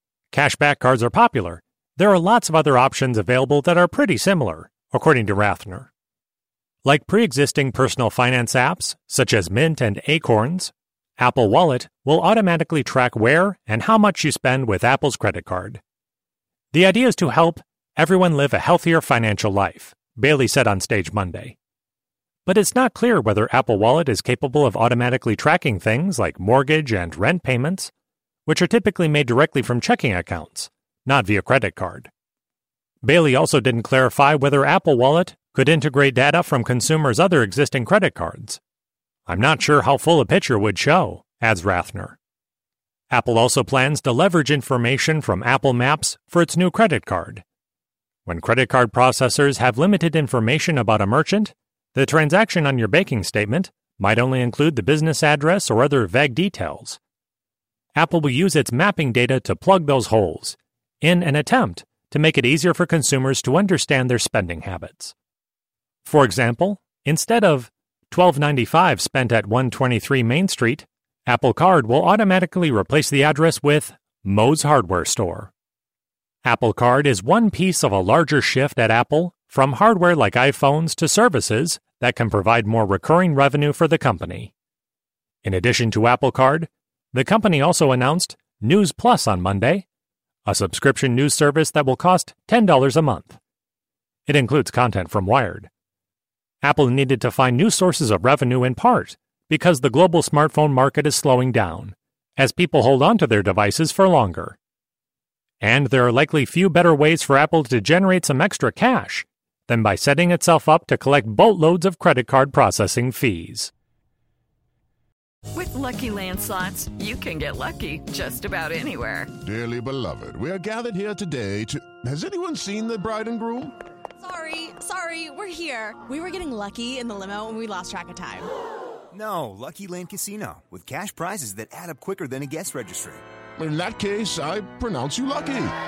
Cashback cards are popular. There are lots of other options available that are pretty similar, according to Rathner. Like pre existing personal finance apps, such as Mint and Acorns, Apple Wallet will automatically track where and how much you spend with Apple's credit card. The idea is to help everyone live a healthier financial life, Bailey said on stage Monday. But it's not clear whether Apple Wallet is capable of automatically tracking things like mortgage and rent payments, which are typically made directly from checking accounts, not via credit card. Bailey also didn't clarify whether Apple Wallet could integrate data from consumers' other existing credit cards. I'm not sure how full a picture would show, adds Rathner. Apple also plans to leverage information from Apple Maps for its new credit card. When credit card processors have limited information about a merchant, the transaction on your banking statement might only include the business address or other vague details. Apple will use its mapping data to plug those holes in an attempt to make it easier for consumers to understand their spending habits. For example, instead of 12.95 spent at 123 Main Street, Apple Card will automatically replace the address with Moe's Hardware Store. Apple Card is one piece of a larger shift at Apple from hardware like iPhones to services that can provide more recurring revenue for the company. In addition to Apple Card, the company also announced News Plus on Monday, a subscription news service that will cost $10 a month. It includes content from Wired. Apple needed to find new sources of revenue in part because the global smartphone market is slowing down, as people hold on to their devices for longer. And there are likely few better ways for Apple to generate some extra cash than by setting itself up to collect boatloads of credit card processing fees. With LuckyLand Slots, you can get lucky just about anywhere. Dearly beloved, we are gathered here today to. Has anyone seen the bride and groom? Sorry, sorry, we're here. We were getting lucky in the limo and we lost track of time. No, Lucky Land Casino, with cash prizes that add up quicker than a guest registry. In that case, I pronounce you lucky.